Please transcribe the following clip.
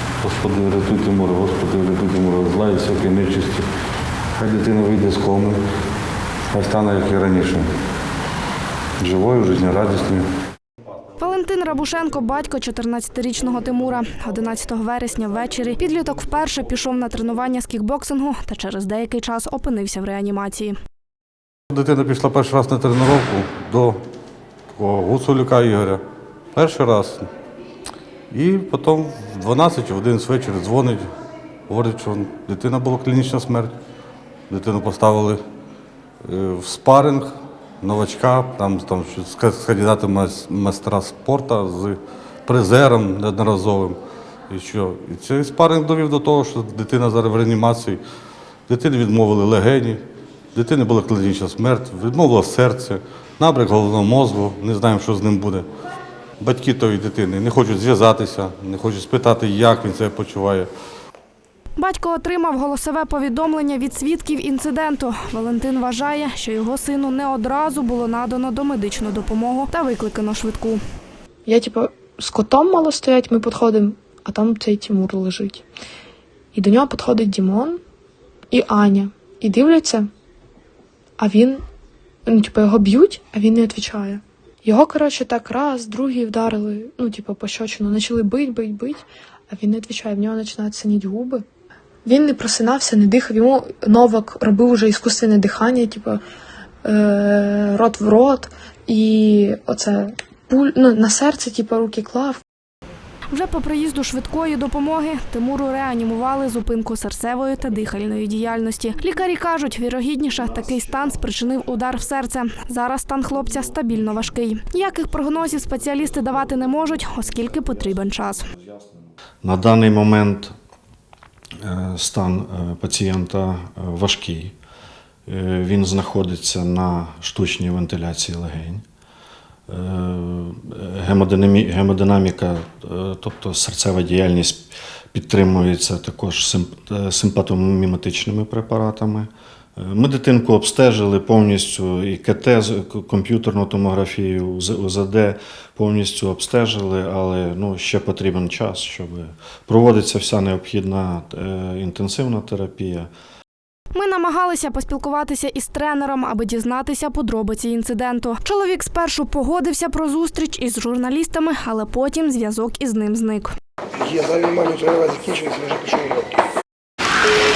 Господи, рятуй Тимура, Господи, рятуй Тимура, зла і всякої нечисті. Хай дитина вийде з коми, хай стане, як і раніше. Живою, життєрадісною. Валентин Рабушенко, батько 14-річного Тимура. 11 вересня ввечері підліток вперше пішов на тренування з кікбоксингу та через деякий час опинився в реанімації. Дитина пішла перший раз на тренування до Гуцулюка Ігоря. Перший раз. І потім в 12 в 11 вечора дзвонить, говорить, що дитина була клінічна смерть. Дитину поставили е, в спаринг новачка, там, там з ка- з кандидатом майстра спорту, з призером неодноразовим. І що? І цей спаринг довів до того, що дитина зараз в реанімації. Дитині відмовили легені, дитини була клінічна смерть, відмовило серце, набряк головного мозку, не знаємо, що з ним буде. Батьки тої дитини не хочуть зв'язатися, не хочуть спитати, як він себе почуває. Батько отримав голосове повідомлення від свідків інциденту. Валентин вважає, що його сину не одразу було надано домедичну допомогу та викликано швидку. Я, типу, з котом мало стоять, ми підходимо, а там цей Тимур лежить. І до нього підходить Дімон і Аня. І дивляться, а він, ну, типу, його б'ють, а він не відповідає. Його, коротше, так раз, другий вдарили, ну, типу, пощочину, почали бить, бить, бить, а він не відповідає, в нього починають синіти губи. Він не просинався, не дихав. Йому Новак робив уже іскусственне дихання, типу, е- рот в рот, і оце пуль, ну, на серце, типу, руки клав. Вже по приїзду швидкої допомоги Тимуру реанімували зупинку серцевої та дихальної діяльності. Лікарі кажуть, вірогідніше такий стан спричинив удар в серце. Зараз стан хлопця стабільно важкий. Ніяких прогнозів спеціалісти давати не можуть, оскільки потрібен час. На даний момент е, стан е, пацієнта е, важкий. Він знаходиться на штучній вентиляції легень. Гемодинаміка, тобто серцева діяльність підтримується також е, препаратами. Е, Ми дитинку обстежили повністю і КТ, з- комп'ютерну томографію, УЗ- УЗД повністю обстежили, але ну, ще потрібен час, щоб проводиться вся необхідна е, інтенсивна терапія. Ми намагалися поспілкуватися із тренером, аби дізнатися подробиці інциденту. Чоловік спершу погодився про зустріч із журналістами, але потім зв'язок із ним зник. Я внимание, тренування закінчились, вже пішов